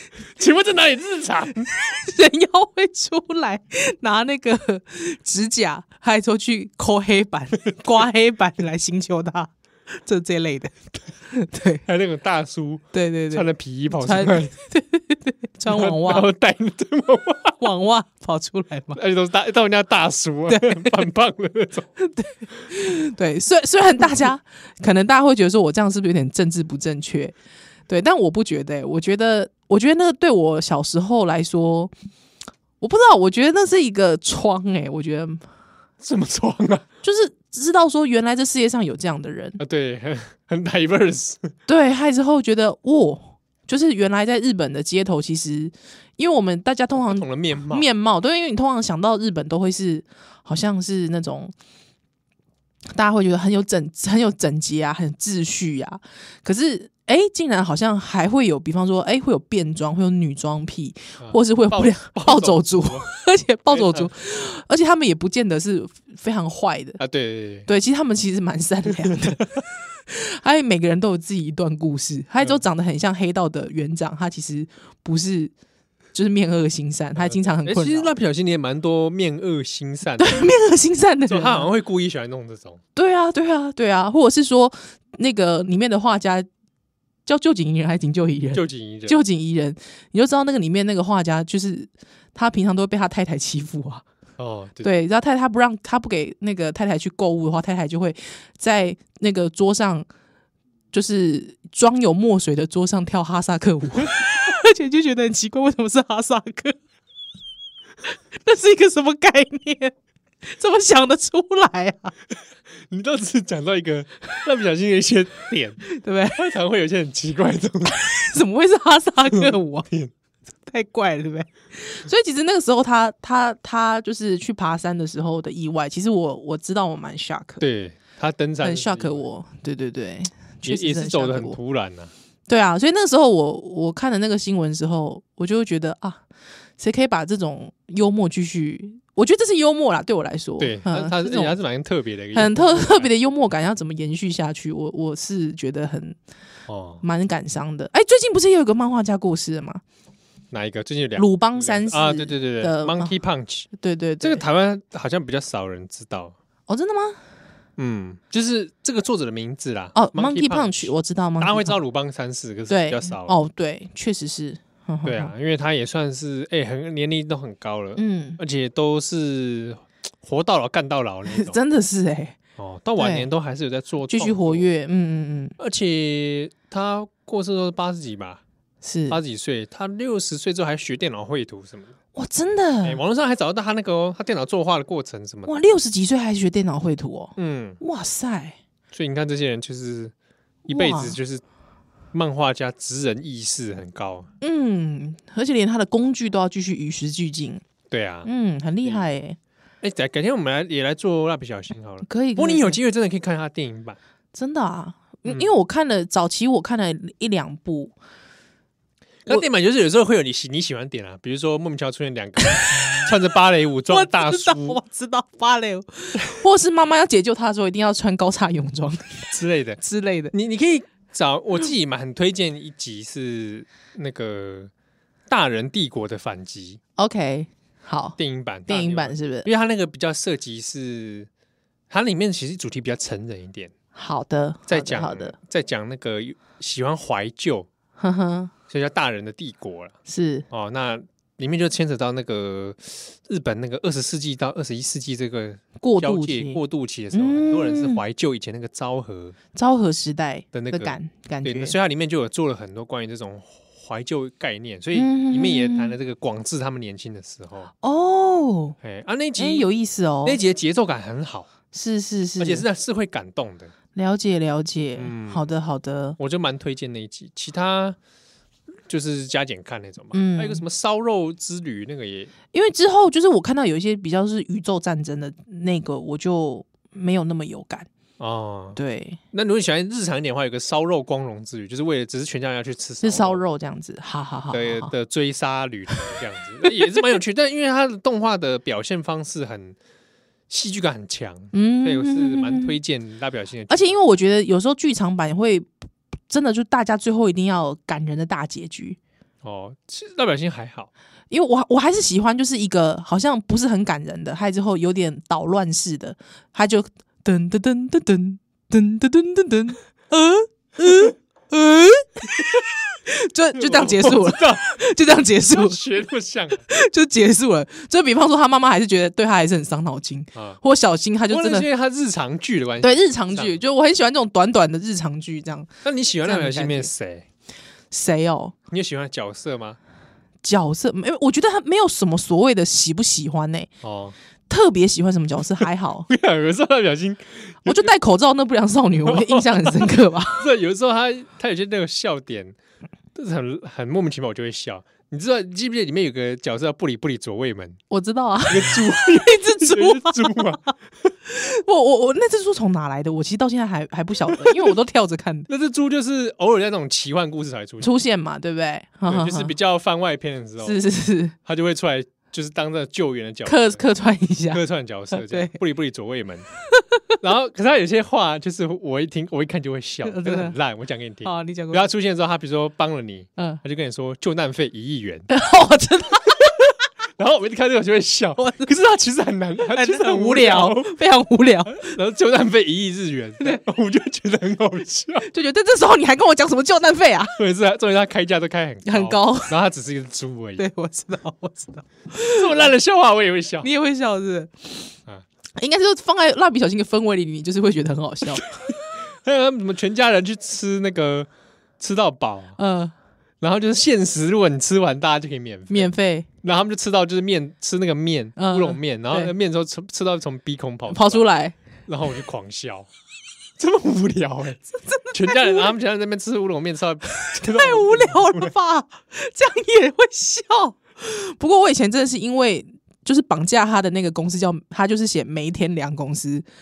请问在哪里日常？人妖会出来拿那个指甲，还之后去抠黑板、 刮黑板来寻求他，这这类的，对还有那种大叔对对穿对，着皮衣跑出穿来，穿网然袜 后戴着网袜，网袜跑出来嘛，而且都是大到人家大叔啊，棒棒的那种，对，虽虽然大家可能大家会觉得说我这样是不是有点政治不正确？对，但我不觉得欸、我觉得，我觉得那个对我小时候来说，我不知道，我觉得那是一个窗、欸，我觉得什么装啊？就是知道说原来这世界上有这样的人，啊，对，很很 diverse，对，害之后觉得哇，就是原来在日本的街头，其实因为我们大家通常不同的面貌，面貌，对，因为你通常想到日本都会是好像是那种。大家会觉得很有整 很有整洁啊，很秩序啊。可是，哎、竟然好像还会有，比方说，哎、会有变装，会有女装癖，啊或是会有不良嗯 暴走族，啊而且暴走族天，而且他们也不见得是非常坏的。啊，对对对。对，其实他们其实蛮善良 的，还有每个人都有自己一段故事。还有都长得很像黑道的园长，他其实不是就是面恶心善，他经常很哎、困其实扰。蜡笔小新也蛮多面恶心善的， 面恶心善的 就人他好啊、像会故意喜欢弄这种。对啊，对啊，对啊，或者是说那个里面的画家叫旧井宜人还是井旧宜人？就锦衣人，旧井宜人，你就知道那个里面那个画家，就是他平常都会被他太太欺负啊。哦，对，对，然后太太他不让他不给那个太太去购物的话，太太就会在那个桌上，就是装有墨水的桌上跳哈萨 克舞，而且就觉得很奇怪，为什么是哈萨克？ 那是一个什么概念？怎么想得出来啊？你倒是讲到一个 蜡笔小新的一些点，对 不对？他常会有一些很奇怪的东 西。怎么会是哈萨克舞 啊天？太怪了，对不对？所以其实那个时候他他他就是去爬山的时候的意外，其实我我知道我蛮 shock，的对他登山很是 shock 我，对对对，也确实也是走的很 shock 我突然呐、对啊，所以那个时候我我看了那个新闻之后，我就会觉得啊，谁可以把这种幽默继续？我觉得这是幽默啦，对我来说，对，他嗯他是这而且他种是蛮特别的一个，很特特别的幽默感，要怎么延续下去？我我是觉得很哦。蛮感伤的。哎，最近不是也有个漫画家过世了吗？哪一个？最近有两鲁邦三世啊，对对对对的，Monkey Punch 对对，这个对台湾好像比较少人知道。哦，真的吗？嗯，就是这个作者的名字啦。哦，Monkey Punch 我知道吗？大家会知道鲁邦三世，可是对比较少。哦，对，确实是。对啊，，因为他也算是哎、很年龄都很高了，嗯，而且都是活到老干到老那种。真的是哎，哦，到晚年都还是有在做，继续活。跃，嗯嗯嗯，而且他过世都是八十几吧，是八十几岁，他六十岁之后还学电脑绘图什么的。哇，真的哎、网络上还找得到他那个、哦、他电脑作画的过程什么嗯的。哇，六十几岁还学电脑绘图哦，嗯，哇塞，所以你看这些人就是一辈哇子就是漫画家，职人意识很高。嗯，而且连他的工具都要继续与时俱进，对啊，哎、嗯，很厉害哎，改改天我们来也来做蜡笔小新好了。可以。不过可以你有可以机会真的可以看他电影版，真的啊？因嗯因为我看了早期，我看了一两部，那电影版就是有时候会有你喜你喜欢的点啊，比如说莫名其妙出现两个穿着芭蕾舞装 我的大知道，叔我知道芭蕾舞， 或是妈妈要解救他的时候，一定要穿高叉泳装 之类的。之类的。你你可以找我自己蛮很推荐一集是那个《大人帝国的反击 OK，》好，电影版，电影大版人帝是不是国，？因为它那个比较涉及是它里面其实主题比较成人一点，好的，在好的讲好的，在讲那个喜欢怀旧呵呵，所以叫大人的帝国了。 是哦，那里面就牵扯到那个日本那个二十世纪到二十一世纪这个过交渡界期、过渡期的时候，嗯很多人是怀旧以前那个昭和，昭和时代的那个感感对，觉，所以它里面就有做了很多关于这种怀旧概念，所以嗯里面也谈了这个广志他们年轻的时候，哦，哎啊那一哎、集有意思哦，那一集的节奏感很好，是是是，而且是在是会感动的，了解了解，嗯好的好的，我就蛮推荐那一集，其他。就是加减看那种嘛，嗯还有一个什么烧肉之旅，那个也因为之后就是我看到有一些比较是宇宙战争的那个，我就没有那么有感，哦。对，那如果你喜欢日常一点的话，有个烧肉光荣之旅，就是为了只是全家人要去吃是烧肉这样子，好好好，的好好的追杀旅程这样子，也是蛮有趣。 但因为它的动画的表现方式很戏剧感很强，嗯所以我是蛮。嗯嗯嗯推荐拉表现的。而且因为我觉得有时候剧场版会真的就大家最后一定要感人的大结局，哦，其实拉表现还好，因为我我还是喜欢就是一个好像不是很感人的，还之后有点捣乱式的，他就噔噔噔噔噔噔噔噔噔噔，嗯嗯嗯，就就这样结束我了，知道，就这样结束，学那么像就结束了。就比方说他妈妈还是觉得对他还是很伤脑筋，啊，或小 新他就我真是的因。为它日常剧的关系。对日常剧，就我很喜欢这种短短的日常剧，这样那你喜欢拉表现里面谁？谁哦你有喜欢的角色吗？角色没有，我觉得他没有什么所谓的喜不喜欢呢、哦，特别喜欢什么角色还 好，不要，有时候拉表现，我就戴口罩那不良少女，我印象很深刻吧。这有时候他他有些那个笑点，但是很很莫名其妙，我就会笑。你知道你记不记得里面有个角色叫布里布里左卫门， 我知道啊，一个猪，那只猪， 有一只猪啊，我我我那只猪从哪来的？我其实到现在还还不晓 得，因为我都跳着看的那只猪就是偶尔在那种奇幻故事才会出现，出现嘛，对不对？对就是比较番外篇的时候，啊是是是，他就会出来，就是当这救援的角客色，客串一下，客串角色，这样对布里布里左卫门。 然后，可是他有些话，就是我一听，我一看就 会笑，真的真的很烂。我讲给你 听，好，你讲过然后，他出现之后，他比如说帮了你，嗯， 他就跟你说救难费一亿元，我知道，然后我一看这个就会笑，我 哎可是他其实很难，他其实很无 聊，非常无聊，然后救难费一亿日元，对， 我就觉得很好笑。就觉得这时候你还跟我讲什么救难 费啊？ 重点是他，重点是他开价都开很很，高，然后他只是一个猪而已。对，我知道，我知道，这么烂的笑话我也会笑 你。也会笑是不是？嗯应该是说放在蜡笔小新的氛围里，你就是会觉得很好笑。还有他们什么全家人去吃那个吃到饱，嗯，然后就是限时，如果你吃完大家就可以免费，免费然后他们就吃到就是面吃那个面嗯乌龙面，然后对那面之后吃吃到从鼻孔跑跑出来，来，然后我就狂笑。 这么无聊哎、全家人，然后他们全家人在那边吃乌龙面，吃到太太无聊了吧？ 这样也会笑。不过我以前真的是因为就是绑架他的那个公司叫他就是写梅天良公司，